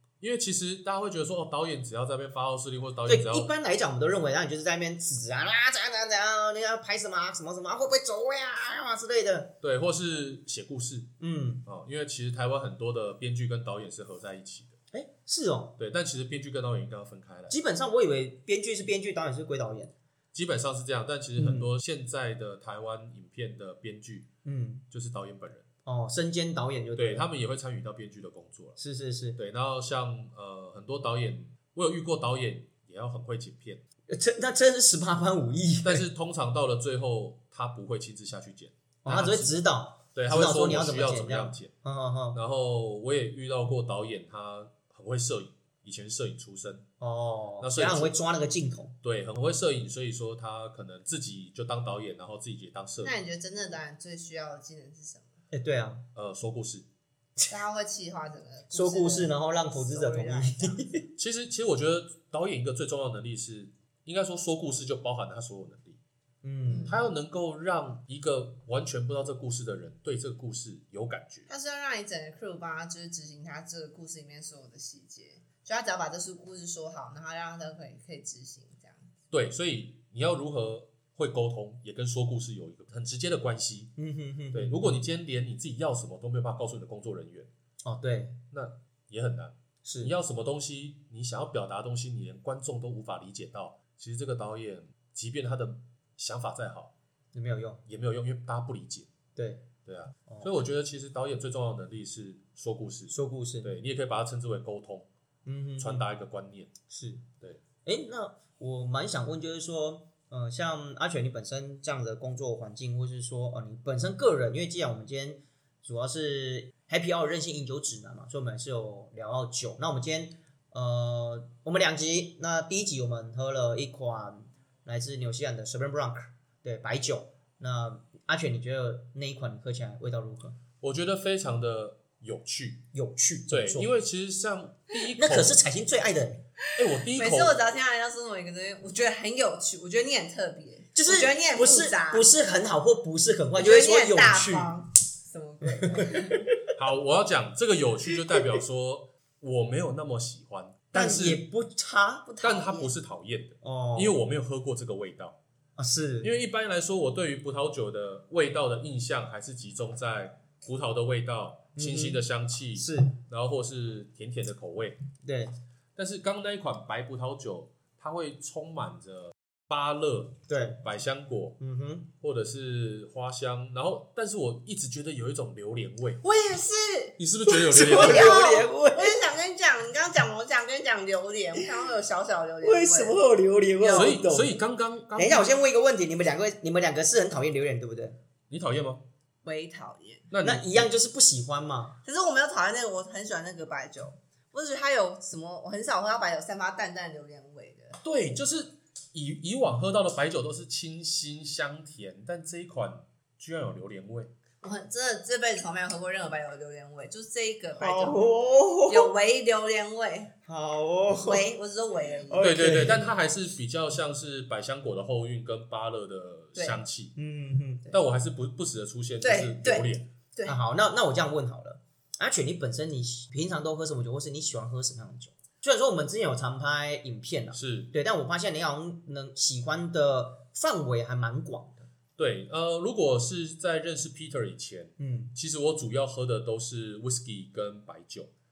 因为其实大家会觉得说，哦，导演只要在那边发号施令，或者导对演只，要一般来讲，我们都认为，然后你就是在那边指啊，啊怎样怎样怎样，你要拍什么啊什么什么啊，会不会走位啊啊之类的。对，或是写故事嗯，啊、哦因为其实台湾很多的编剧跟导演是合在一起的，哎，是哦。对，但其实编剧跟导演应该要分开来，基本上我以为编剧是编剧，导演是归导演。基本上是这样，但其实很多现在的台湾影片的编剧嗯，就是导演本人，哦，身兼导演就对了他们也会参与到编剧的工作了，是是是，对，然后像呃很多导演，我有遇过导演也要很会剪片，真那真是十八般武 艺，但是通常到了最后他不会亲自下去剪，哦他只会指导。对，指他会导说说你要我怎需么要剪怎么这样样剪。好好好，然后我也遇到过导演，他很会摄影，以前摄影出身，哦，那所以然后是我会抓那个镜头。对，很会摄影，所以说他可能自己就当导演，然后自己也当摄那影，你觉得真正导演最需要的技能是 什么？哎，对啊，呃，说故事。大家会企划整个说故事，呢？然后让投资者同意。意。其实，其实我觉得导演一个最重要的能力是，应该说说故事就包含他所有能力，嗯，他要能够让一个完全不知道这故事的人对这个故事有感觉。他是要让你整个 crew 帮他，就是执行他这个故事里面所有的细节，就他只要把这出故事说好，然后让他可以可以执行这样。对，所以你要如何会沟通，也跟说故事有一个很直接的关系。嗯哼哼，对，如果你今天连你自己要什么都没有办法告诉你的工作人员，哦对，那也很难。是你要什么东西，你想要表达的东西，你连观众都无法理解到。其实这个导演，即便他的想法再好，也没有用，也没有用，因为大家不理解。对，对啊，哦所以我觉得其实导演最重要的能力是说故事，说故事，，对你也可以把它称之为沟通，嗯哼，传达一个观念。是，对。哎，那我蛮想问，就是说，呃，像阿全你本身这样的工作环境，或是说，呃，你本身个人，因为既然我们今天主要是 Happy Hour 任性饮酒指南嘛，所以我们还是有聊到酒。那我们今天，呃，我们两集，那第一集我们喝了一款来自纽西兰的 s e r v e n Blanc，对，白酒。那阿全，你觉得那一款你喝起来味道如何？我觉得非常的有趣，有趣，对没，错因为其实像第一口，那可是彩星最爱的，哎、我第一口每次我只要听到人家说什么一个东西，我觉得很有趣，我觉得你很特别，就是我觉得你很不复是杂，不是很好或不是很坏，我就觉得会你说很有大趣。方，什么鬼？好，我要讲这个有趣，就代表说我没有那么喜欢，但也是不差不讨厌但它不是讨厌的，哦，因为我没有喝过这个味道。啊是，因为一般来说，我对于葡萄酒的味道的印象还是集中在葡萄的味道、嗯清新的香气，是然后或是甜甜的口味。对但是刚刚那一款白葡萄酒，它会充满着芭乐、对，百香果嗯哼，或者是花香，然后但是我一直觉得有一种榴莲味，我也是，你是不是觉得有什榴么 莲味？榴莲我味？也想跟你讲，你刚刚讲我想跟你讲榴莲，我想会有小小榴莲味为什么会有榴莲味？所我以不懂所以刚刚刚等一下，我先问一个问题，你们两个你们两个是很讨厌榴莲对不对？你讨厌吗？微讨厌。那你那一样就是不喜欢嘛。可是我没有讨厌那个，我很喜欢那个白酒，我只觉得它有什么，我很少喝到白酒散发淡淡榴莲味的。对，就是以以往喝到的白酒都是清新香甜，但这一款居然有榴莲味。我很真的这辈子从没有喝过任何白酒的榴莲味，就是这一个白好酒哦，有微榴莲味，好哦，微我只说微而已。对对 OK 对，但它还是比较像是百香果的后韵跟芭乐的香气，嗯哼，但我还是不不时的出现就对是榴莲。对那好，那那我这样问好了，阿全，你本身你平常都喝什么酒，或是你喜欢喝什么样的酒？虽然说我们之前有常拍影片啊，是对，但我发现你好像能喜欢的范围还蛮广的。对，呃，如果是在认识 Peter 以前，嗯，其实我主要喝的都是 whisky 跟白酒，